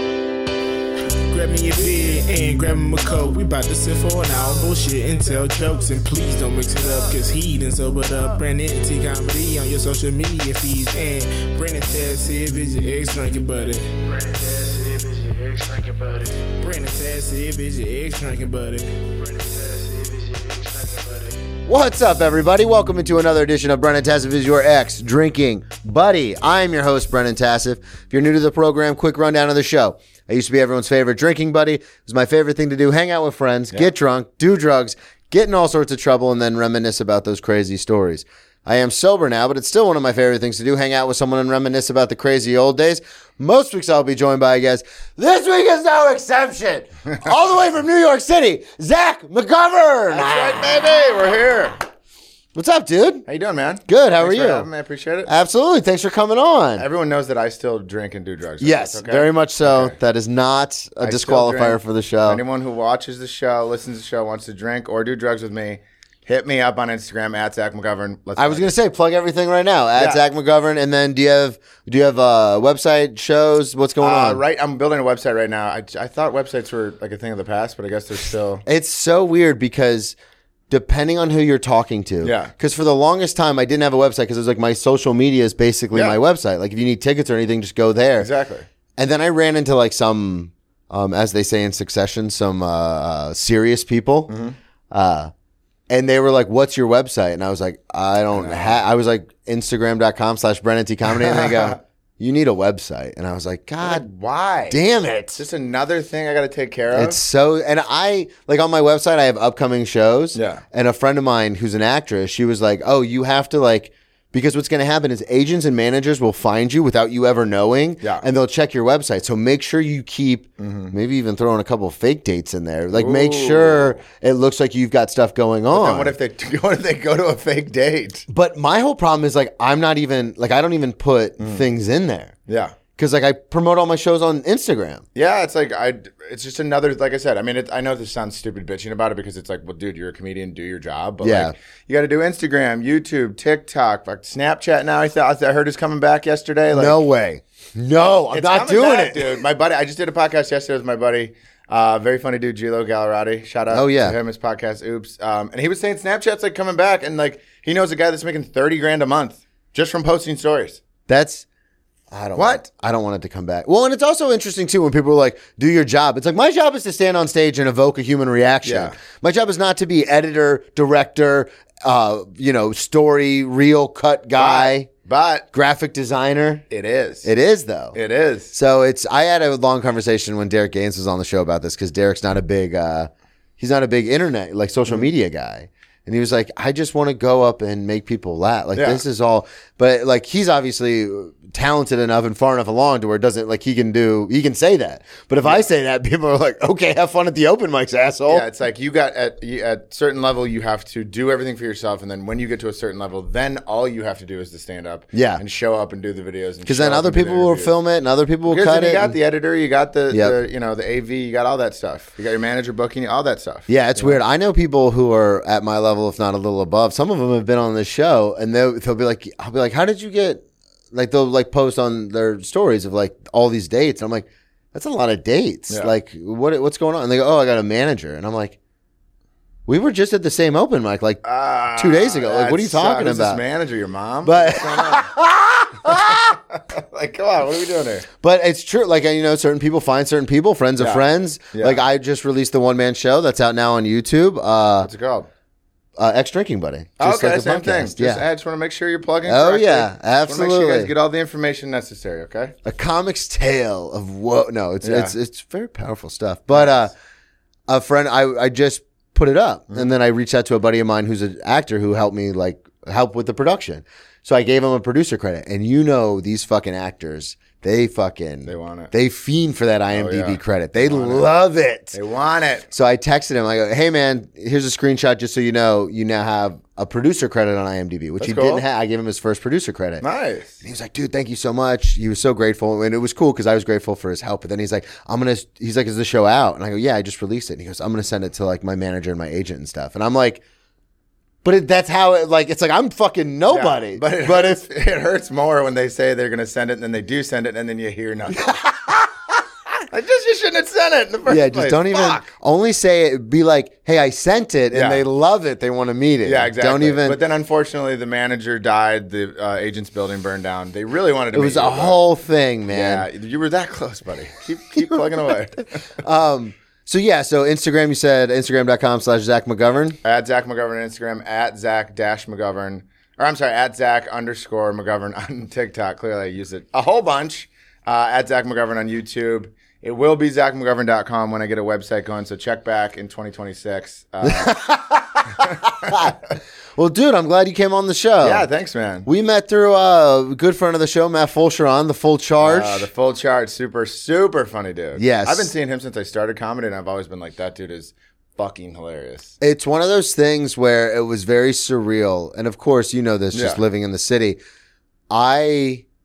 Grab me a beer and grab him a coat. We about to sit for an hour, bullshit and tell jokes. And please don't mix it up, cause he done sobered up. Brandon T Comedy on your social media feeds. And Brandon Taz if is your ex drinking buddy. Brandon Taz if is your ex drinking buddy. Brandon Taz if is your ex drinking buddy. Brandon Taz if is your ex drinking buddy. What's up, everybody? Welcome into another edition of Brennan Tassif is your ex drinking buddy. I am your host, Brennan Tassif. If you're new to the program, quick rundown of the show. I used to be everyone's favorite drinking buddy. It was my favorite thing to do: hang out with friends, get drunk, do drugs, get in all sorts of trouble, and then reminisce about those crazy stories. I am sober now, but it's still one of my favorite things to do: hang out with someone and reminisce about the crazy old days. Most weeks I'll be joined by a guest. This week is no exception. all the way from New York City, Zach McGovern. That's right, baby. We're here. What's up, dude? How you doing, man? Good, how Thanks are for you? having me. I appreciate it. Absolutely. Thanks for coming on. Everyone knows that I still drink and do drugs. Yes, That's okay? very much so. Okay. That is not a I still disqualifier drink. for the show. Anyone who watches the show, listens to the show, wants to drink or do drugs with me, hit me up on Instagram at Zach McGovern. Let's I was talk. gonna say plug everything right now at Yeah. Zach McGovern, and then do you have do you have uh, website shows? What's going Uh, on? right, I'm building a website right now. I, I thought websites were like a thing of the past, but I guess they're still. It's so weird because depending on who you're talking to, Yeah. Because for the longest time, I didn't have a website because it was like my social media is basically Yeah. my website. Like if you need tickets or anything, just go there. Exactly. And then I ran into like some, um, as they say in succession, some uh, uh, serious people. Uh, and they were like, what's your website? And I was like, I don't have, I was like, Instagram.com slash Brennan T Comedy. And they go, you need a website. And I was like, God Why? damn it. It's just another thing I got to take care of. It's so, and I like on my website, I have upcoming shows. Yeah. And a friend of mine who's an actress, she was like, "Oh, you have to like." Because what's going to happen is agents and managers will find you without you ever knowing, Yeah. Mm-hmm. and they'll check your website. So make sure you keep, maybe even throwing a couple of fake dates in there. Like make Ooh. sure it looks like you've got stuff going on. and what if they what if they go to a fake date? but my whole problem is like I'm not even like I don't even put Mm. things in there Yeah. because like I promote all my shows on Instagram. Yeah, it's like I. It's just another. Like I said, I mean, it, I know this sounds stupid bitching about it because it's like, well, dude, you're a comedian, do your job. But Yeah. like, you got to do Instagram, YouTube, TikTok, like Snapchat. Now I thought I heard is coming back yesterday. Like, no way. No, I'm it's not coming doing back, it. dude. My buddy, I just did a podcast yesterday with my buddy, uh, very funny dude, Gilo Gallerati. Shout out, Oh, yeah. to him his podcast. Oops, um, and he was saying Snapchat's like coming back, and like he knows a guy that's making thirty grand a month just from posting stories. That's I don't What? want- I don't want it to come back. Well, and it's also interesting too when people are like, "Do your job." It's like my job is to stand on stage and evoke a human reaction. Yeah. My job is not to be editor, director, uh, you know, story, reel cut guy, But graphic designer. it is. It is though. It is. So it's I had a long conversation when Derek Gaines was on the show about this because Derek's not a big uh, he's not a big internet like social Mm-hmm. media guy. And he was like, I just want to go up and make people laugh. Like Yeah. this is all, but like he's obviously talented enough and far enough along to where it doesn't like he can do he can say that. But if I say that, people are like, okay, have fun at the open mics, asshole. Yeah, it's like you got at you, at certain level, you have to do everything for yourself, and then when you get to a certain level, then all you have to do is to stand up, Yeah. and show up and do the videos. Because then other people will film it and other people will Because cut then you it. got and- the editor, you got the, Yep. the you know the AV, you got all that stuff. You got your manager booking, all that stuff. Yeah, it's weird. I know people who are at my level, if not a little above. Some of them have been on this show, and they'll, they'll be like, "I'll be like, how did you get?" Like they'll like post on their stories of like all these dates, and I'm like, "That's a lot of dates. Yeah. Like, what what's going on?" And they go, "Oh, I got a manager," and I'm like, "We were just at the same open mic, like." Ah, Two days ago, like, what are you that sucks. talking Who's about? This manager, your mom, But- What's going on? like, come on, what are we doing here? But it's true. Like, you know, certain people find certain people, friends of Yeah. friends. Yeah. Like, I just released the one man show that's out now on YouTube. Uh, What's it called? Oh, uh Ex Drinking Buddy. Just okay, like the same thing. podcast. Just, yeah. I just want to make sure you're plugging. Oh, correctly. yeah, Just wanna Make sure you absolutely. guys get all the information necessary. Okay. a comic's tale of woe. No, it's Yeah. it's it's very powerful stuff. But uh, a friend, I I just put it up, Mm-hmm. and then I reached out to a buddy of mine who's an actor who helped me like help with the production. So I gave him a producer credit, and you know these fucking actors They fucking They want it. Oh, They fiend for that IMDb yeah. credit. They, love it. They want it. So I texted him. I go, "Hey man, here's a screenshot just so you know. You now have a producer credit on IMDb, which That's he cool. didn't have. I gave him his first producer credit. Nice. He was like, dude, thank you so much. He was so grateful. And it was cool because I was grateful for his help. But then he's like, I'm going to, he's like, is the show out? And I go, yeah, I just released it. And he goes, I'm going to send it to like my manager and my agent and stuff. And I'm like, but it, that's how it, like, it's like, I'm fucking Yeah, nobody. But it but hurts, it hurts more when they say they're gonna send it and then they do send it and then you hear nothing. I just you shouldn't have sent it in the first yeah, just place. don't even, Fuck. only say it, be like, hey, I sent it. And Yeah. they love it. They want to meet it. Yeah, exactly. Don't even, But then, unfortunately, the manager died. The uh, agent's building burned down. They really wanted to. it was meet you, a but- whole thing, man. Yeah, you were that close, buddy. Keep keep plugging away. So yeah, so Instagram, you said Instagram.com slash Zach McGovern. At Zach McGovern on Instagram. At Zach dash McGovern. Or I'm sorry. At Zach underscore McGovern on TikTok. Clearly, I use it a whole bunch. Uh, at Zach McGovern on YouTube. It will be ZachMcGovern.com when I get a website going. So check back in 2026. Uh, Well, dude, I'm glad you came on the show. yeah, thanks, man. We met through uh, a good friend of the show, Matt Fulcheron, the full charge. Uh, the full chart, super, super funny dude. Yes. I've been seeing him since I started comedy, and I've always been like, that dude is fucking hilarious. it's one of those things where it was very surreal. And of course, you know this just Yeah. living in the city. I